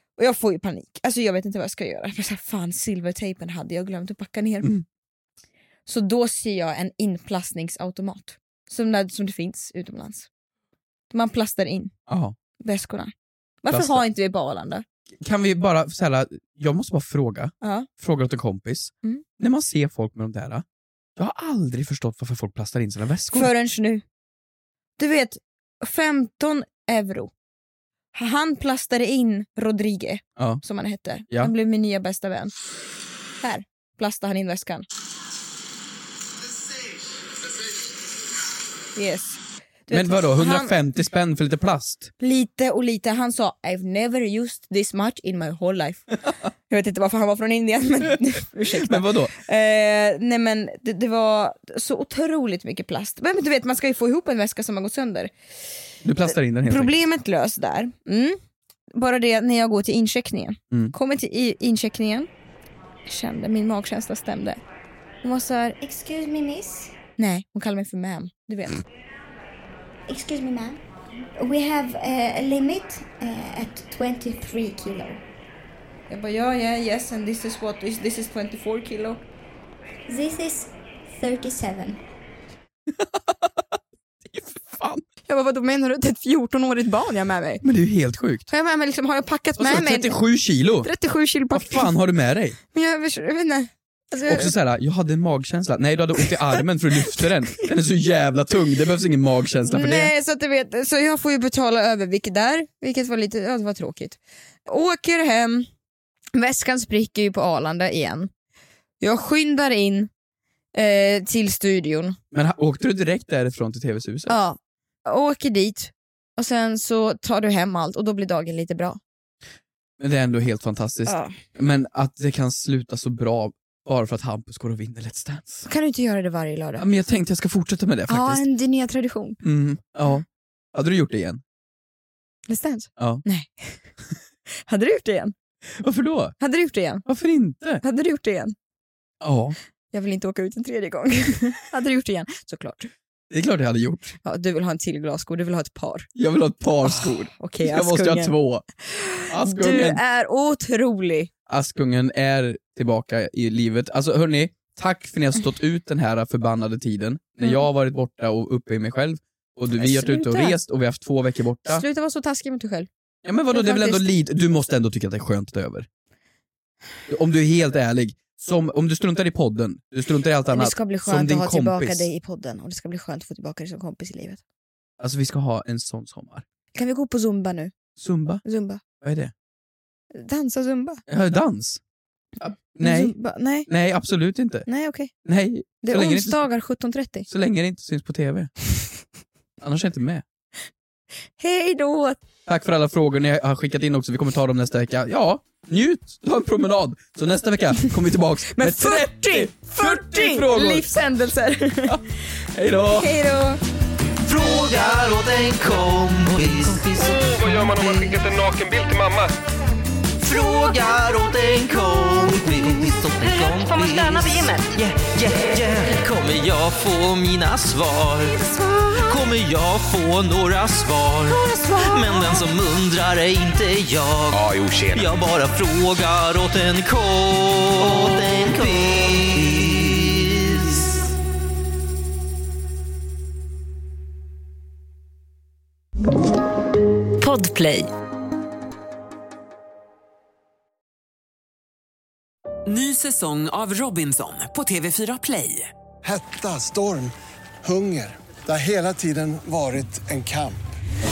Och jag får ju panik. Alltså jag vet inte vad jag ska göra. Jag så här, fan, silvertejpen hade jag glömt att packa ner. Mm. Så då ser jag en inplastningsautomat. Som, när, som det finns utomlands. Man plastar in Ja. väskorna. Varför Plastar. har inte vi på Arlanda? Kan vi bara, så här, jag måste bara fråga, Ja. fråga åt en kompis. Mm. När man ser folk med de där, Jag har aldrig förstått varför folk plastar in sina väskor. Förrän nu. Du vet, 15 euro. Han plastade in Rodrigue, Ja. som han hette. Ja. Han blev min nya bästa vän. Här plastade han in väskan. Yes. Du Men vet, vadå, han- 150 spänn för lite plast? Lite och lite. Han sa I've never used this much in my whole life. Jag vet inte varför han var från Indien, men ursäkta. Men vadå? Eh, nej men det, det var så otroligt mycket plast. Men du vet man ska ju få ihop en väska som har gått sönder. Du plastar in den helt enkelt. Problemet löst där. Mm. Bara det när jag går till incheckningen. Mm. Kommer till i- incheckningen, kände min magkänsla stämde. Hon var så här, Excuse me, miss. nej hon kallar mig för ma'am, du vet. Excuse me, ma'am. We have uh, a limit uh, at 23 kilo. Jag bara ja, ja, yes and this is what, this, this is 24 kilo. This is 37. Fan. Jag bara vadå menar du? Det är ett 14-årigt barn jag har med mig. Men det är ju helt sjukt. Har jag med mig liksom, har jag packat Och så med mig? 37 kilo! 37 kilo Alltså, Vad pack. fan har du med dig? Men jag, jag vet inte. Alltså, Också såhär, jag hade en magkänsla. Nej, du hade ont i armen för att lyfta den. Den är så jävla tung, det behövs ingen magkänsla för det. Nej, så att du vet, så jag får ju betala övervikt där, vilket var lite, ja, det var tråkigt. Åker hem, väskan spricker ju på Arlanda igen. Jag skyndar in eh, till studion, Men ha- åkte du direkt därifrån till TV-huset? ja. åker dit och sen så tar du hem allt och då blir dagen lite bra. Men det är ändå helt fantastiskt. Ja. Men att det kan sluta så bra bara för att Hampus går och vinner Let's Dance. Kan du inte göra det varje lördag? Ja, men jag tänkte jag ska fortsätta med det Ja, faktiskt. en din nya tradition. Mm, ja. Hade du gjort det igen? Let's dance. Ja. Nej. Hade du gjort det igen? Varför då? Hade du gjort det igen? Varför inte? Hade du gjort det igen? Ja, Jag vill inte åka ut en tredje gång. hade du gjort det igen? Såklart. det är klart jag hade gjort. Ja, du vill ha en till glassko, du vill ha ett par. Jag vill ha ett par skor. Ah, Okej, jag måste ha Askungen. två. Du Askungen, är otrolig. Askungen är tillbaka i livet. Alltså hörni, tack för att ni har stått ut den här förbannade tiden. När jag har varit borta och uppe i mig själv. Och du, vi har varit ute och Mm. Sluta. rest och vi har haft två veckor borta. Sluta vara så taskig mot dig själv. Ja men vadå, det är väl ändå Faktiskt. lite, du måste ändå tycka att det är skönt att det är över. Om du är helt ärlig, som, om du struntar i podden, du struntar i allt annat. det ska bli som skönt din att ha tillbaka kompis. dig i podden och det ska bli skönt att få tillbaka dig som kompis i livet. Alltså vi ska ha en sån sommar. Kan vi gå på zumba nu? Zumba, Zumba. vad är det? Dansa zumba. Ja, dans? Ja, Nej, Zumba. Nej, nej absolut inte. nej okej. Nej, Det Så är länge det inte- onsdagar 17.30. så länge det inte syns på TV. Annars är jag inte med. Hej då! Tack för alla frågor ni har skickat in också, vi kommer ta dem nästa vecka. Ja, njut! Ta en promenad! Så nästa vecka kommer vi tillbaks med 30! 40 frågor! Livshändelser! Hej då! Hej då! Frågar åt en kompis. Vad gör man om man skickat en nakenbild till mamma? Frågar åt en kompis. Får man stöna på gymmet? Yeah, yeah, yeah. Kommer jag få mina svar? Kommer jag få några svar? Men den som undrar är inte jag. Ja, jo tjena. Jag bara frågar åt en kompis. Podplay. Ny säsong av Robinson på TV4 Play. Hetta, storm, hunger. Det har hela tiden varit en kamp.